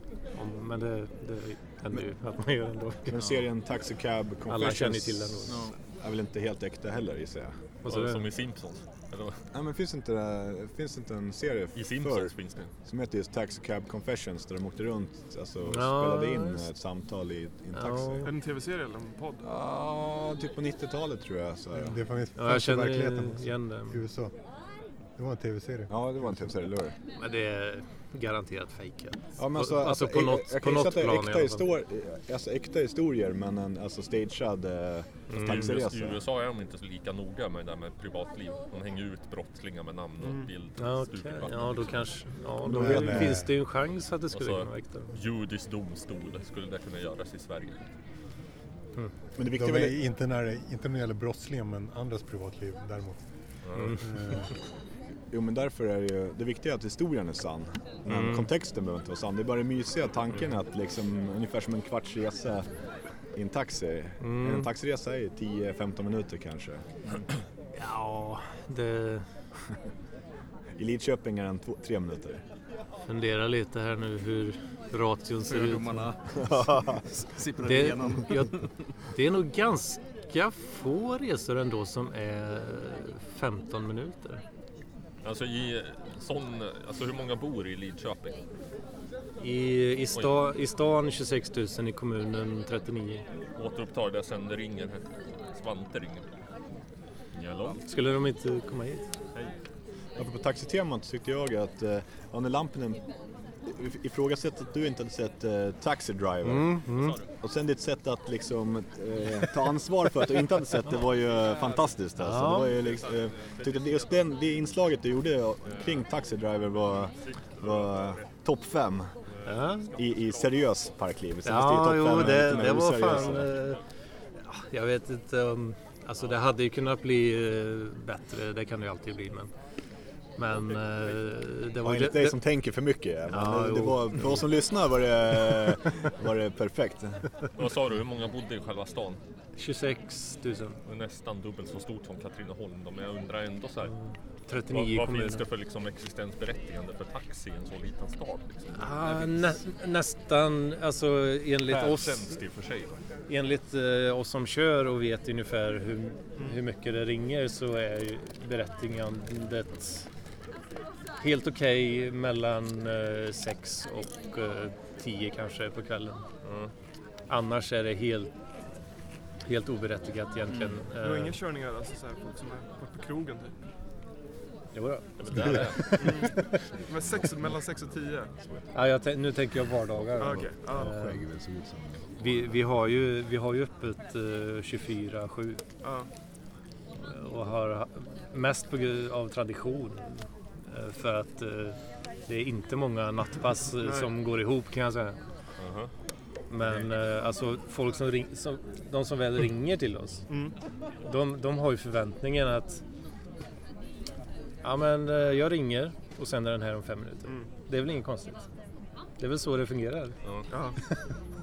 Om, men det, det händer ju att man gör ändå. Men serien Taxicab Confessions, Alla känner ju till den då. Ja. är väl inte helt äkta heller gissar jag. Och Ja, så, Som i Simpsons. Eller, Nej men finns inte, det- finns inte en serie I förr Simpsons finns det. som heter just Taxicab Confessions där de åkte runt alltså, och Ja, spelade in just. ett samtal i, i en Ja. taxi? Är det en tv-serie eller en podd? Ja, typ på 90-talet tror jag. Så här. Det fanns ja, jag fanns i känner verkligheten också. igen det. I USA. Det var en tv-serie. Ja, det var en tv-serie, eller hur? Men det är garanterat fejkat. Ja, men alltså, på jag- något, jag på kan gissa något att det är plan äkta, i alla fall. histori- alltså, äkta historier, men en alltså, stagead eh, Mm. I taxiresa. USA är de inte så lika noga med det där med privatliv. De hänger ju ut brottslingar med namn och bild. Ja, stup i okej. vatten. ja, då kanske... Ja, då Då vet jag. finns det ju en chans att det Och skulle så kunna väcka. judisk domstol skulle det kunna göras i Sverige. Men det De viktiga är väl... är inte när, det- inte när det gäller brottslingar men andras privatliv däremot. Mm. Jo, men därför är det ju... Det viktiga är att historien är sann. Men kontexten behöver inte vara sann. Det är bara den mysiga tanken att liksom ungefär som en kvarts resa i en taxi. En taxiresa är ju 10-15 minuter kanske. Ja, det... I Lidköping är den 3 minuter. Fundera lite här nu hur ration ser ut. Fördomarna s- sipprar Det, igenom. jag, det är nog ganska få resor ändå som är 15 minuter. Alltså i sån, alltså hur många bor i Lidköping? I, i, sta, I stan 26 000, i kommunen 39. Återupptar det sen det ringer. Svante ringer. Hallå? Skulle de inte komma hit? Apropå taxitemat så tyckte jag att eh, Anne Lampinen ifrågasatte att du inte hade sett eh, Taxi Driver. Mm, Och sen ditt sätt att liksom eh, ta ansvar för att du inte hade sett det var ju fantastiskt. Alltså. Ja. Det var ju liksom, eh, tyckte att just den, det inslaget du gjorde kring Taxi Driver var, var topp fem Ja, i, i seriös parkliv. Sen finns ja ju jo, topp fem det, lite mer det var oseriösa. fan... eh, ja, Jag vet inte om... Alltså det hade ju kunnat bli eh, bättre, det kan det ju alltid bli. Men, men eh, det var Ja, ju... enligt dig som tänker för mycket. Men Ja, det, det jo. var, för oss som lyssnar var det, var det perfekt. Vad sa du, hur många bodde i själva stan? 26 000. Det är nästan dubbelt så stort som Katrineholm då, men jag undrar ändå så här. Vad, 39 vad kommuner. finns det för liksom existensberättigande för taxi i en så liten stad? Liksom? Ah, nä, nästan, alltså enligt oss, Färdtjänst i och för sig. enligt eh, oss som kör och vet ungefär hur, hur mycket det ringer så är ju berättigandet helt okej mellan 6 och 10 kanske på kvällen. Annars är det helt, helt oberättigat egentligen. Mm. Det var Eh, inga körningar alltså, såhär, folk som är varit på krogen typ? jo då. Ja, men där är- Det var sex, mellan 6 och 10? Ja, jag tän- nu tänker jag vardagar. Ah, Okej. Ja. Eh, vi, vi, har ju, vi har ju öppet eh, 24-7. ja. och har mest på grund av tradition. eh, För att eh, det är inte många nattpass eh, Nej. som går ihop kan jag säga. Aha. Men eh, alltså folk som, ring, som de som väl ringer till oss, Mm. de, de har ju förväntningen att ja men eh, jag ringer och sen är den här om fem minuter. Mm. Det är väl inget konstigt? Det är väl så det fungerar? Ja.